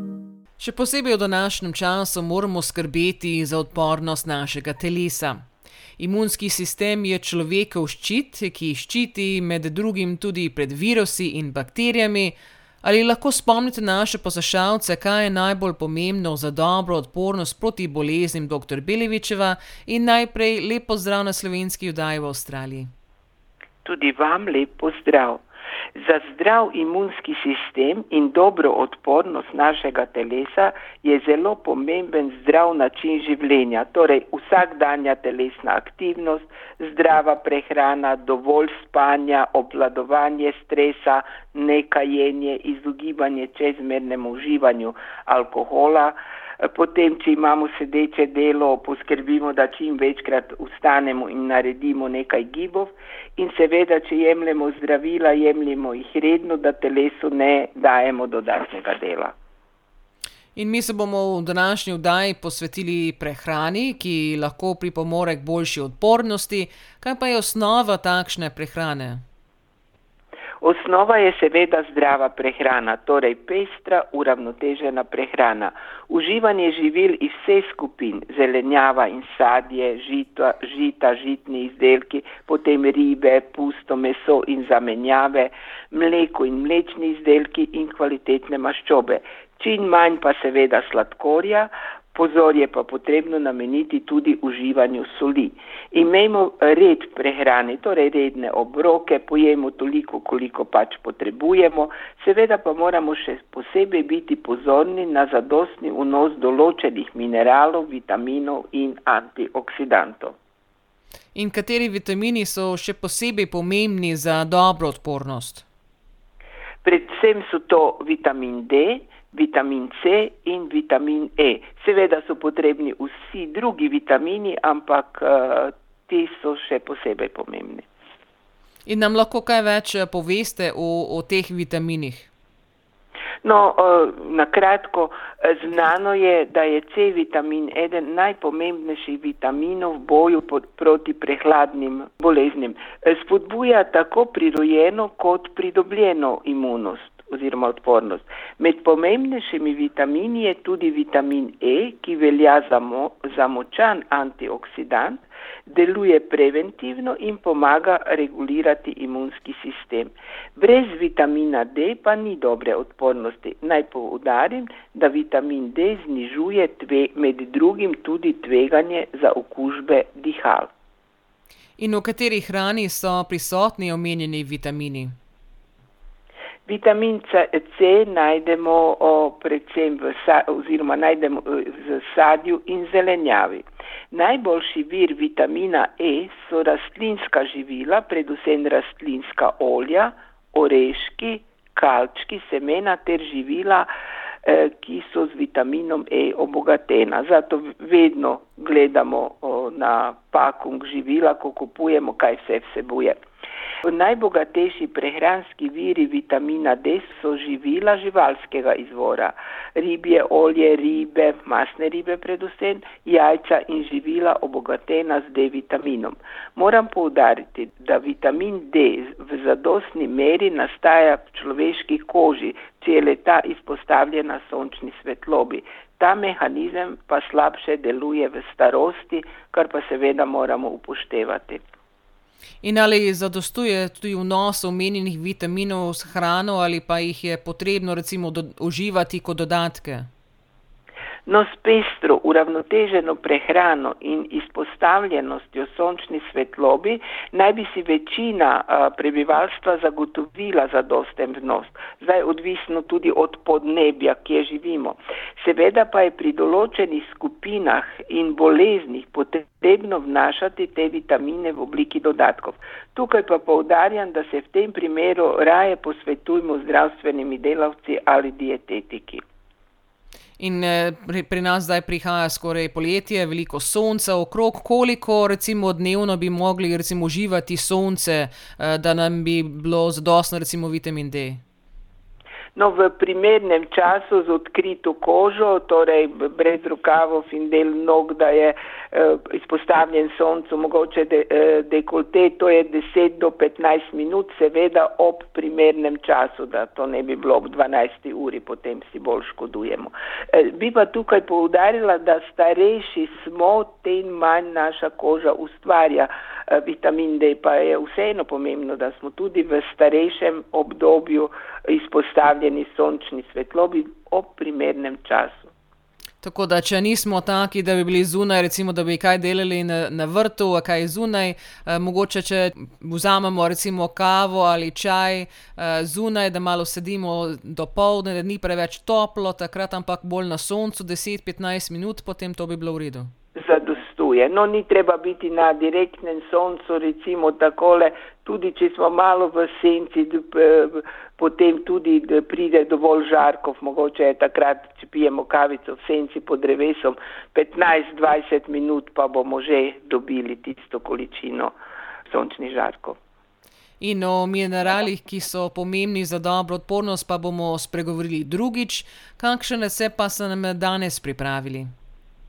Še posebej v današnjem času moramo skrbeti za odpornost našega telesa. Imunski sistem je človekov ščit, ki ščiti med drugim tudi pred virusi in bakterijami. Ali lahko spomnite naše poslušalce, kaj je najbolj pomembno za dobro odpornost proti boleznim dr. Belevičeva in najprej lepo zdrav na slovenski vdaji v Avstraliji? Tudi vam lepo zdrav. Za zdrav imunski sistem in dobro odpornost našega telesa je zelo pomemben zdrav način življenja, torej vsakdanja telesna aktivnost, zdrava prehrana, dovolj spanja, obvladovanje stresa, nekajenje, izogibanje čezmernemu uživanju alkohola. Potem, če imamo sedeče delo, poskrbimo, da čim večkrat ustanemo in naredimo nekaj gibov. In seveda, če jemljemo zdravila, jemljemo jih redno, da telesu ne dajemo dodatnega dela. In mi se bomo v današnji vdaji posvetili prehrani, ki lahko pripomore k boljši odpornosti. Kaj pa je osnova takšne prehrane? Osnova je seveda zdrava prehrana, torej pestra, uravnotežena prehrana. Uživanje živil iz vseh skupin, zelenjava in sadje, žita, žita, žitni izdelki, potem ribe, pusto meso in zamenjave, mleko in mlečni izdelki in kvalitetne maščobe. Čim manj pa seveda sladkorja, Pozor je pa potrebno nameniti tudi uživanju soli. Imejmo red prehrane, torej redne obroke, pojemo toliko, koliko pač potrebujemo, seveda pa moramo še posebej biti pozorni na zadostni vnos določenih mineralov, vitaminov in antioksidantov. In kateri vitamini so še posebej pomembni za dobro odpornost? Predvsem so to vitamin D, vitamin C in vitamin E. Seveda so potrebni vsi drugi vitamini, ampak uh, ti so še posebej pomembni. In nam lahko kaj več eh, poveste o, o teh vitaminih? No, uh, na kratko, znano je, da je C vitamin eden najpomembnejših vitaminov v boju pod, proti prehladnim boleznim. Spodbuja tako prirojeno kot pridobljeno imunost oziroma odpornost. Med pomembnejšimi vitamini je tudi vitamin E, ki velja za, mo, za močan antioksidant, deluje preventivno in pomaga regulirati imunski sistem. Brez vitamina D pa ni dobre odpornosti. Naj poudarim, da vitamin D znižuje tve, med drugim tudi tveganje za okužbe dihal. In v kateri hrani so prisotni omenjeni vitamini? Vitamin C najdemo predvsem v, oziroma najdemo e, v sadju in zelenjavi. Najboljši vir vitamina E so rastlinska živila, predvsem rastlinska olja, oreški, kalčki, semena ter živila, eh, ki so z vitaminom E obogatena. Zato vedno gledamo na pakung živila, ko kupujemo, kaj vse vsebuje. Najbogatejši prehranski viri vitamina D so živila živalskega izvora, ribje olje, ribe, masne ribe predvsem, jajca in živila obogatena z D vitaminom. Moram poudariti, da vitamin D v zadostni meri nastaja v človeški koži, če je leta izpostavljena sončni svetlobi. Ta mehanizem pa slabše deluje v starosti, kar pa seveda moramo upoštevati. In ali zadostuje tudi vnos omenjenih vitaminov s hrano, ali pa jih je potrebno recimo uživati kot dodatke? No, s pestro, uravnoteženo prehrano in izpostavljenostjo sončni svetlobi naj bi si večina a, prebivalstva zagotovila zadosten vnos. Zdaj odvisno tudi od podnebja, kje živimo. Seveda pa je pri določenih skupinah in boleznih potrebno vnašati te vitamine v obliki dodatkov. Tukaj pa poudarjam, da se v tem primeru raje posvetujmo zdravstvenimi delavci ali dietetiki. In eh, pri, pri nas zdaj prihaja skoraj poletje, veliko sonca okrog, koliko recimo dnevno bi mogli recimo uživati sonce, eh, da nam bi bilo zadostno recimo vitamin D. No, v primernem času z odkrito kožo, torej brez rokavov in del nog, da je izpostavljen soncu, mogoče de, eh, dekolte, to je 10 do 15 minut, seveda ob primernem času, da to ne bi bilo ob 12 uri, potem si bolj škodujemo. Eh, bi pa tukaj poudarila, da starejši smo, tem manj naša koža ustvarja vitamin D, pa je vseeno pomembno, da smo tudi v starejšem obdobju izpostavljeni sončni svetlobi ob primernem času. Tako da, če nismo taki, da bi bili zunaj, recimo, da bi kaj delali na, na vrtu, kaj zunaj, eh, mogoče če vzamemo recimo kavo ali čaj eh, zunaj, da malo sedimo do povdne, da ni preveč toplo, takrat ampak bolj na soncu, 10-15 minut, potem to bi bilo v redu deluje. No, ni treba biti na direktnem soncu, recimo takole, tudi če smo malo v senci, potem tudi pride dovolj žarkov, mogoče je takrat, če pijemo kavico v senci pod drevesom, 15-20 minut pa bomo že dobili tisto količino sončnih žarkov. In o mineralih, ki so pomembni za dobro odpornost, pa bomo spregovorili drugič. Kakšne se pa so nam danes pripravili?